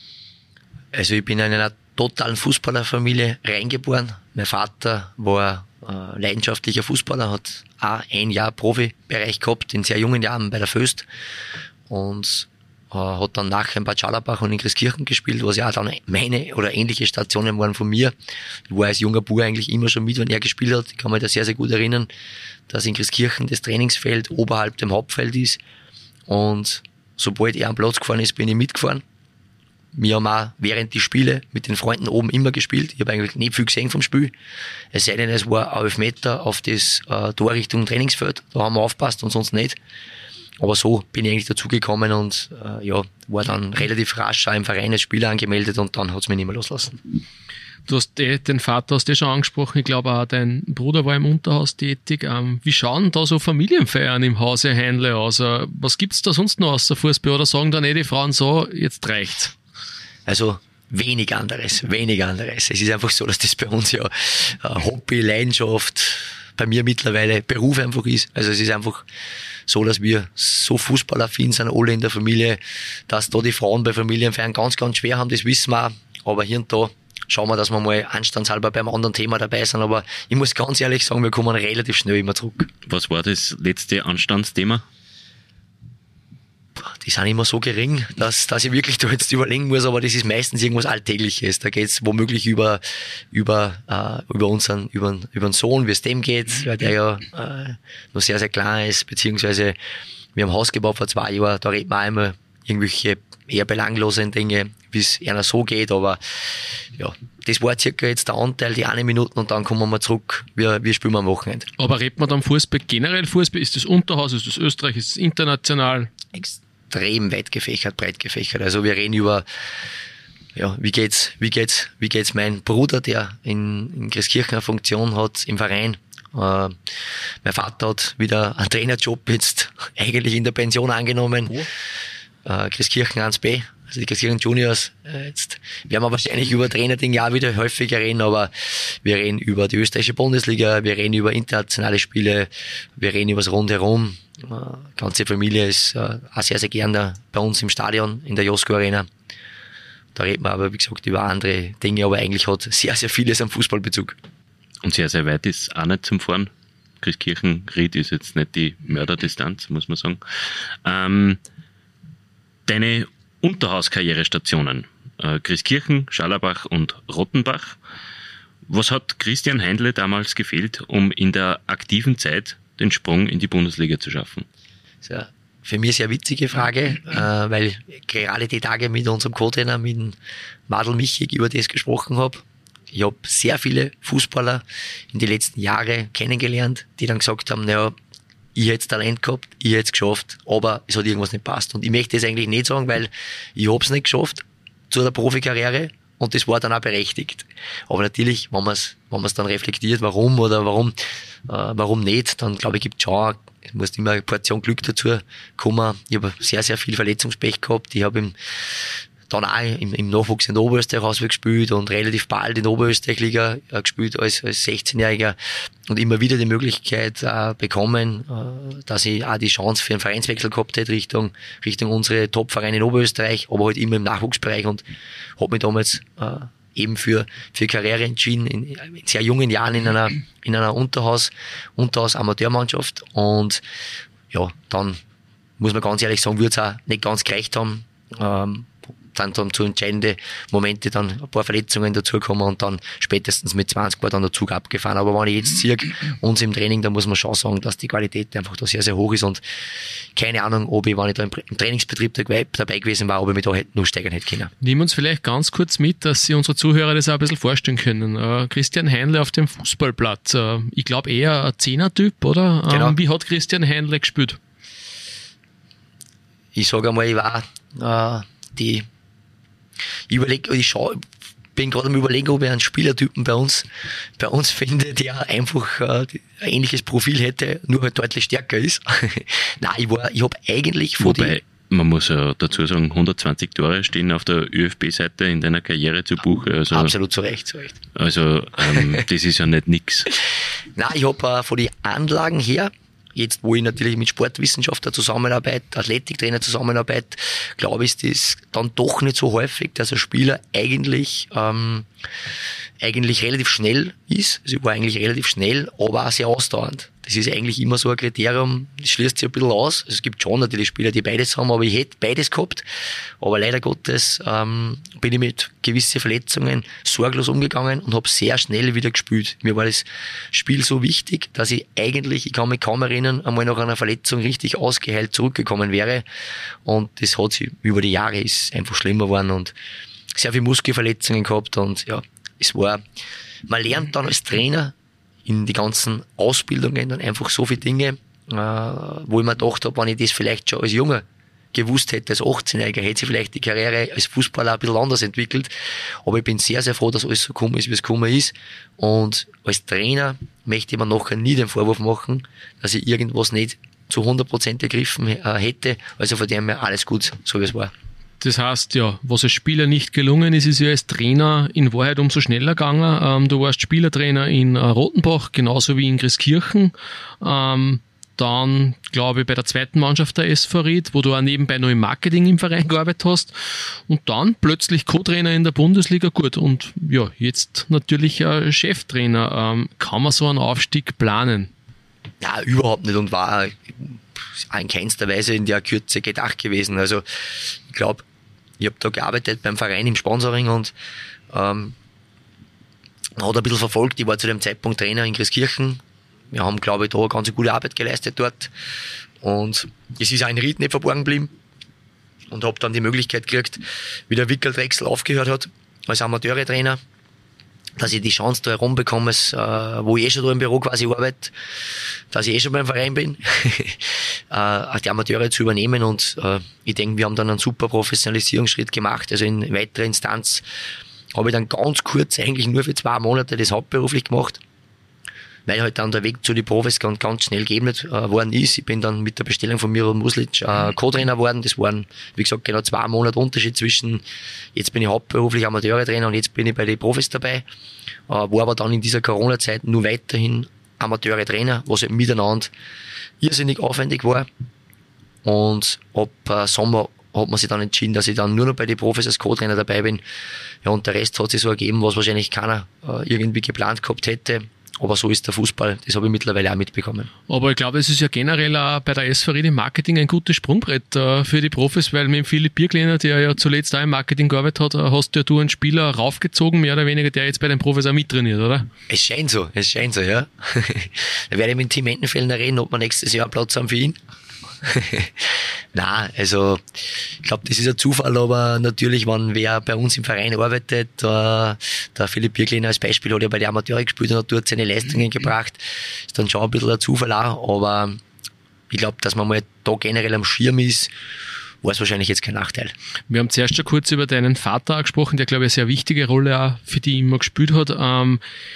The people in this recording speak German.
Also ich bin in einer totalen Fußballerfamilie reingeboren. Mein Vater war äh, leidenschaftlicher Fußballer, hat auch ein Jahr Profibereich gehabt, in sehr jungen Jahren bei der Föst. Und äh, hat dann nachher in Bad Schallerbach und in Christkirchen gespielt, was ja dann meine oder ähnliche Stationen waren von mir. Ich war als junger Bub eigentlich immer schon mit, wenn er gespielt hat. Ich kann mich da sehr, sehr gut erinnern, dass in Christkirchen das Trainingsfeld oberhalb dem Hauptfeld ist. Und sobald er am Platz gefahren ist, bin ich mitgefahren. Wir haben auch während die Spiele mit den Freunden oben immer gespielt. Ich habe eigentlich nicht viel gesehen vom Spiel. Es sei denn, es war elf Meter auf das äh, Tor Richtung Trainingsfeld. Da haben wir aufpasst und sonst nicht. Aber so bin ich eigentlich dazugekommen und äh, ja, war dann relativ rasch auch im Verein als Spieler angemeldet und dann hat es mich nicht mehr loslassen. Du hast eh, den Vater hast du schon angesprochen, ich glaube auch dein Bruder war im Unterhaus tätig. Ähm, wie schauen da so Familienfeiern im Hause Heinle aus? Äh, was gibt's da sonst noch außer Fußball oder sagen dann eh die Frauen so, jetzt reicht's? Also wenig anderes, wenig anderes. Es ist einfach so, dass das bei uns ja Hobby, Leidenschaft, bei mir mittlerweile Beruf einfach ist. Also es ist einfach so, dass wir so fußballaffin sind, alle in der Familie, dass da die Frauen bei Familienfeiern ganz, ganz schwer haben, das wissen wir. Aber hier und da schauen wir, dass wir mal anstandshalber beim anderen Thema dabei sind. Aber ich muss ganz ehrlich sagen, wir kommen relativ schnell immer zurück. Was war das letzte Anstandsthema? Die sind immer so gering, dass, dass ich wirklich da jetzt überlegen muss, aber das ist meistens irgendwas Alltägliches. Da geht es womöglich über, über, äh, über unseren, über, über den Sohn, wie es dem geht, weil der ja äh, noch sehr, sehr klein ist, beziehungsweise wir haben Haus gebaut vor zwei Jahren, da reden wir auch immer irgendwelche eher belanglosen Dinge, wie es einer so geht, aber ja, das war circa jetzt der Anteil, die eine Minute und dann kommen wir zurück, wir, wir spielen am Wochenende. Aber redet man dann Fußball generell Fußball? Ist das Unterhaus, ist das Österreich, ist das international? Ex extrem weit gefächert, breit gefächert. Also wir reden über ja, wie geht's, wie geht's, wie geht's mein Bruder, der in, in Christkirchen eine Funktion hat im Verein. Äh, mein Vater hat wieder einen Trainerjob jetzt eigentlich in der Pension angenommen. Oh. Äh, Christkirchen 1b, also die Christkirchen Juniors. Äh, jetzt werden wir wahrscheinlich über Trainerding ja wieder häufiger reden, aber wir reden über die österreichische Bundesliga, wir reden über internationale Spiele, wir reden über das Rundherum. Die äh, ganze Familie ist äh, auch sehr, sehr gern da bei uns im Stadion, in der Josko Arena. Da redet man aber, wie gesagt, über andere Dinge, aber eigentlich hat sehr, sehr vieles am Fußballbezug. Und sehr, sehr weit ist auch nicht zum Fahren. Christkirchen, Ried ist jetzt nicht die Mörderdistanz, muss man sagen. Ähm, deine Unterhauskarrierestationen, äh, Christkirchen, Schallerbach und Rottenbach. Was hat Christian Heindle damals gefehlt, um in der aktiven Zeit den Sprung in die Bundesliga zu schaffen? Ja, für mich sehr witzige Frage, äh, weil gerade die Tage mit unserem Co-Trainer, mit Madel Michig, über das gesprochen habe. Ich habe sehr viele Fußballer in den letzten Jahren kennengelernt, die dann gesagt haben, naja, ich hätte Talent gehabt, ich hätte es geschafft, aber es hat irgendwas nicht passt. Und ich möchte das eigentlich nicht sagen, weil ich habe es nicht geschafft zu der Profikarriere und das war dann auch berechtigt. Aber natürlich, wenn man es wenn man's dann reflektiert, warum oder warum, äh, warum nicht, dann glaube ich, gibt es schon, es muss immer eine Portion Glück dazu kommen. Ich habe sehr, sehr viel Verletzungspech gehabt. Ich habe im dann auch im, im Nachwuchs in Oberösterreich auswärts gespielt und relativ bald in Oberösterreich-Liga äh, gespielt als, als 16-Jähriger und immer wieder die Möglichkeit äh, bekommen, äh, dass ich auch die Chance für einen Vereinswechsel gehabt hätte Richtung, Richtung unsere Top-Vereine in Oberösterreich, aber halt immer im Nachwuchsbereich und habe mich damals äh, eben für, für Karriere entschieden, in, in sehr jungen Jahren in einer, in einer Unterhaus, Unterhaus-Amateurmannschaft und ja, dann muss man ganz ehrlich sagen, würde es auch nicht ganz gerecht haben, ähm, dann, dann zu entscheidende Momente dann ein paar Verletzungen dazukommen und dann spätestens mit 20 war dann der Zug abgefahren. Aber wenn ich jetzt sehe, uns im Training, dann muss man schon sagen, dass die Qualität einfach da sehr, sehr hoch ist und keine Ahnung, ob ich, wenn ich da im Trainingsbetrieb dabei gewesen war, ob ich mich da hätte, noch steigern hätte können. Nehmen uns vielleicht ganz kurz mit, dass Sie unsere Zuhörer das auch ein bisschen vorstellen können. Uh, Christian Heinle auf dem Fußballplatz. Uh, ich glaube eher ein Zehner-Typ, oder? Genau. Um, wie hat Christian Heinle gespielt? Ich sage einmal, ich war uh, die ich überlege, ich schaue, bin gerade am überlegen, ob ich einen Spielertypen bei uns, bei uns finde, der einfach äh, ein ähnliches Profil hätte, nur halt deutlich stärker ist. Nein, ich war, ich habe eigentlich vor Wobei, man muss ja dazu sagen, 120 Tore stehen auf der ÖFB-Seite in deiner Karriere zu Buche. Also, Absolut zu Recht, zu Recht. Also ähm, das ist ja nicht nix. Nein, ich habe äh, von den Anlagen her Jetzt, wo ich natürlich mit Sportwissenschaftler zusammenarbeite, Athletiktrainer zusammenarbeite, glaube ich, ist das dann doch nicht so häufig, dass ein Spieler eigentlich ähm, eigentlich relativ schnell ist. Sie war eigentlich relativ schnell, aber auch sehr ausdauernd. Das ist eigentlich immer so ein Kriterium, das schließt sich ein bisschen aus. Also es gibt schon natürlich Spieler, die beides haben, aber ich hätte beides gehabt. Aber leider Gottes ähm, bin ich mit gewissen Verletzungen sorglos umgegangen und habe sehr schnell wieder gespielt. Mir war das Spiel so wichtig, dass ich eigentlich, ich kann mich kaum erinnern, einmal nach einer Verletzung richtig ausgeheilt zurückgekommen wäre. Und das hat sich über die Jahre ist einfach schlimmer geworden und sehr viele Muskelverletzungen gehabt und ja, es war, man lernt dann als Trainer in die ganzen Ausbildungen dann einfach so viele Dinge, äh, wo ich mir gedacht habe, wenn ich das vielleicht schon als Junger gewusst hätte, als 18-Jähriger, hätte sich vielleicht die Karriere als Fußballer ein bisschen anders entwickelt. Aber ich bin sehr, sehr froh, dass alles so gekommen ist, wie es gekommen ist. Und als Trainer möchte ich mir nachher nie den Vorwurf machen, dass ich irgendwas nicht zu 100% ergriffen äh, hätte. Also von dem her alles gut, so wie es war. Das heißt, ja, was als Spieler nicht gelungen ist, ist ja als Trainer in Wahrheit umso schneller gegangen. Ähm, du warst Spielertrainer in äh, Rotenbach, genauso wie in Grieskirchen. Ähm, dann, glaube ich, bei der zweiten Mannschaft der SV Ried, wo du auch nebenbei noch im Marketing im Verein gearbeitet hast. Und dann plötzlich Co-Trainer in der Bundesliga. Gut, und ja, jetzt natürlich äh, Cheftrainer. Ähm, kann man so einen Aufstieg planen? Ja, überhaupt nicht und war in keinster Weise in der Kürze gedacht gewesen. Also ich glaube, ich habe da gearbeitet beim Verein im Sponsoring und ähm, hat ein bisschen verfolgt. Ich war zu dem Zeitpunkt Trainer in Christkirchen. Wir haben, glaube ich, da eine ganz gute Arbeit geleistet dort. Und es ist ein Ried nicht verborgen geblieben. Und habe dann die Möglichkeit gekriegt, wie der Wickeldrechsel aufgehört hat, als Amateure-Trainer, dass ich die Chance da herumbekomme, äh, wo ich eh schon da im Büro quasi arbeite, dass ich eh schon beim Verein bin, äh, die Amateure zu übernehmen. Und äh, ich denke, wir haben dann einen super Professionalisierungsschritt gemacht, also in weiterer Instanz habe ich dann ganz kurz, eigentlich nur für zwei Monate das hauptberuflich gemacht weil halt dann der Weg zu den Profis ganz, ganz schnell geebnet äh, worden ist. Ich bin dann mit der Bestellung von Miro Muslic äh, Co-Trainer worden. Das waren, wie gesagt, genau zwei Monate Unterschied zwischen, jetzt bin ich hauptberuflich Amateure-Trainer und jetzt bin ich bei den Profis dabei. Äh, war aber dann in dieser Corona-Zeit nur weiterhin Amateure-Trainer, was halt miteinander irrsinnig aufwendig war. Und ab äh, Sommer hat man sich dann entschieden, dass ich dann nur noch bei den Profis als Co-Trainer dabei bin. Ja, und der Rest hat sich so ergeben, was wahrscheinlich keiner äh, irgendwie geplant gehabt hätte. Aber so ist der Fußball, das habe ich mittlerweile auch mitbekommen. Aber ich glaube, es ist ja generell auch bei der SV im Marketing ein gutes Sprungbrett äh, für die Profis, weil mit dem Philipp Birklener, der ja zuletzt auch im Marketing gearbeitet hat, äh, hast ja du einen Spieler raufgezogen, mehr oder weniger, der jetzt bei den Profis auch mittrainiert, oder? Es scheint so, es scheint so, ja. da werde ich mit Team Entenfeldner reden, ob wir nächstes Jahr Platz haben für ihn. Na, also ich glaube, das ist ein Zufall, aber natürlich, wenn wer bei uns im Verein arbeitet, äh, der Philipp Birklin als Beispiel hat ja bei den Amateuren gespielt und hat dort seine Leistungen mhm. gebracht, ist dann schon ein bisschen ein Zufall auch, aber ich glaube, dass man mal da generell am Schirm ist, war es wahrscheinlich jetzt kein Nachteil. Wir haben zuerst schon kurz über deinen Vater gesprochen, der, glaube ich, eine sehr wichtige Rolle auch für die immer gespielt hat. Ähm,